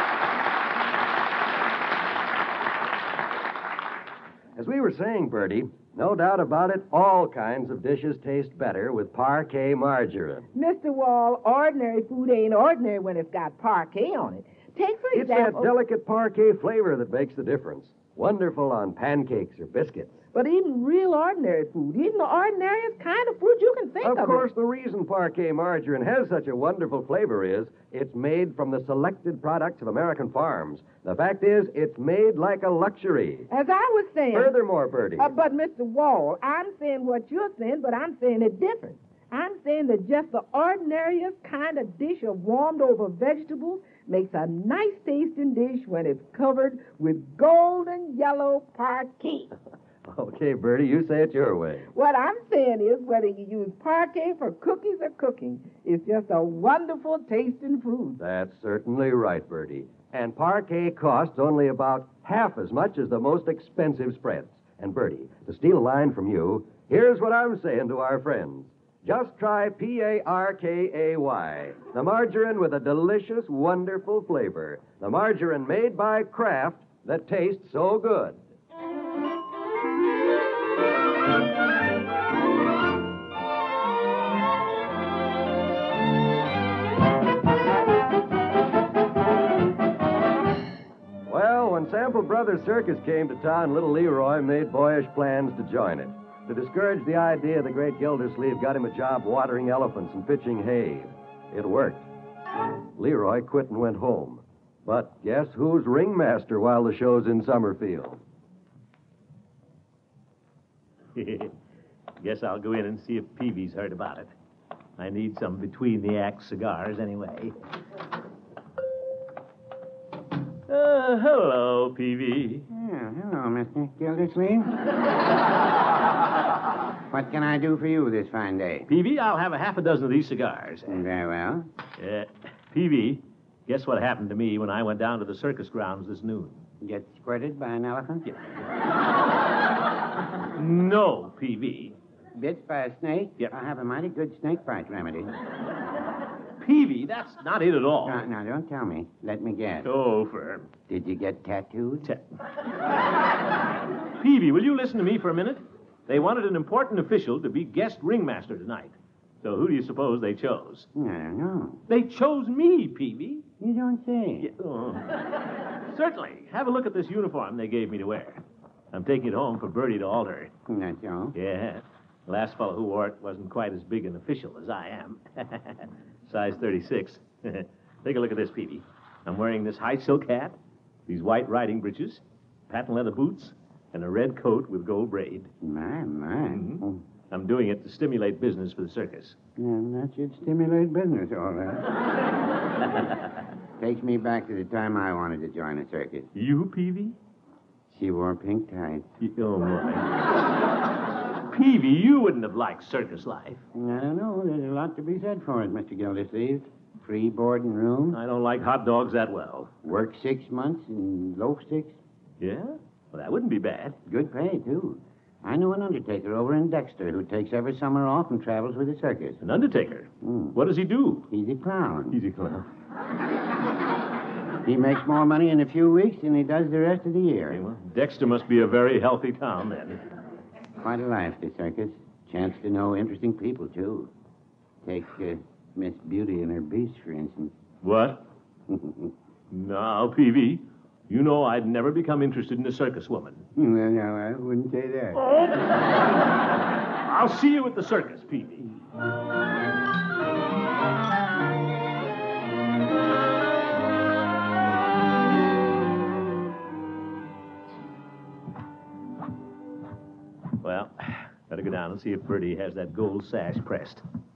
As we were saying, Bertie, no doubt about it, all kinds of dishes taste better with parquet margarine. Mr. Wall, ordinary food ain't ordinary when it's got parquet on it. Take, for It's that example, delicate parquet flavor that makes the difference. Wonderful on pancakes or biscuits. but even real ordinary food, even the ordinariest kind of food you can think Of of. course, the reason parquet margarine has such a wonderful flavor is it's made from the selected products of American farms. The fact is, it's made like a luxury. It. As I was saying, Furthermore, Bertie, uh, but Mr. Wall, I'm saying what you're saying, but I'm saying it different. I'm saying that just the ordinariest kind of dish of warmed over vegetables makes a nice tasting dish when it's covered with golden yellow parquet. okay, Bertie, you say it your way. What I'm saying is, whether you use parquet for cookies or cooking, it's just a wonderful tasting food. That's certainly right, Bertie. And parquet costs only about half as much as the most expensive spreads. And Bertie, to steal a line from you, here's what I'm saying to our friends. Just try P A R K A Y, the margarine with a delicious, wonderful flavor. The margarine made by Kraft that tastes so good. Well, when Sample Brothers Circus came to town, little Leroy made boyish plans to join it. To discourage the idea, the great Gildersleeve got him a job watering elephants and pitching hay. It worked. Leroy quit and went home. But guess who's ringmaster while the show's in Summerfield? Guess I'll go in and see if Peavy's heard about it. I need some between the act cigars anyway. Uh, hello, Peavy. Yeah, hello, Mr. Gildersleeve. what can I do for you this fine day? Peavy, I'll have a half a dozen of these cigars. eh? Very well. Uh, Peavy, guess what happened to me when I went down to the circus grounds this noon? Get squirted by an elephant? No, Peavy. Bit by a snake? Yep. I have a mighty good snake bite remedy. Peavy, that's not it at all. Uh, Now, now, don't tell me. Let me guess. Go firm. Did you get tattooed? Peavy, will you listen to me for a minute? They wanted an important official to be guest ringmaster tonight. So who do you suppose they chose? I don't know. They chose me, Peavy. oh. You don't say. Certainly. Have a look at this uniform they gave me to wear. I'm taking it home for Bertie to alter. That's all. Yeah. The last fellow who wore it wasn't quite as big an official as I am. Size 36. Take a look at this, Peavy. I'm wearing this high silk hat, these white riding breeches, patent leather boots, and a red coat with gold braid. My, my. Oh. Mhm. I'm doing it to stimulate business for the circus. Yeah, that should stimulate business, all right. Takes me back to the time I wanted to join a circus. You, Peavy? She wore pink tights. Oh, Peavy, you wouldn't have liked circus life. I don't know. There's a lot to be said for it, Mr. Gildersleeve. Free board and room. I don't like hot dogs that well. Work six months and loaf six. Yeah? Well, that wouldn't be bad. Good pay, too. I know an undertaker over in Dexter who takes every summer off and travels with the circus. Hmm. An undertaker? What does he do? He's a clown. He's a clown. He makes more money in a few weeks than he does the rest of the year. Dexter must be a very healthy town, then. Quite a life, the circus. Chance to know interesting people, too. Take uh, Miss Beauty and her Beast, for instance. What? now, Peavy, you know I'd never become interested in a circus woman. Well, no, I wouldn't say that. I'll see you at the circus, Peavy. Well, better go down and see if Bertie has that gold sash pressed.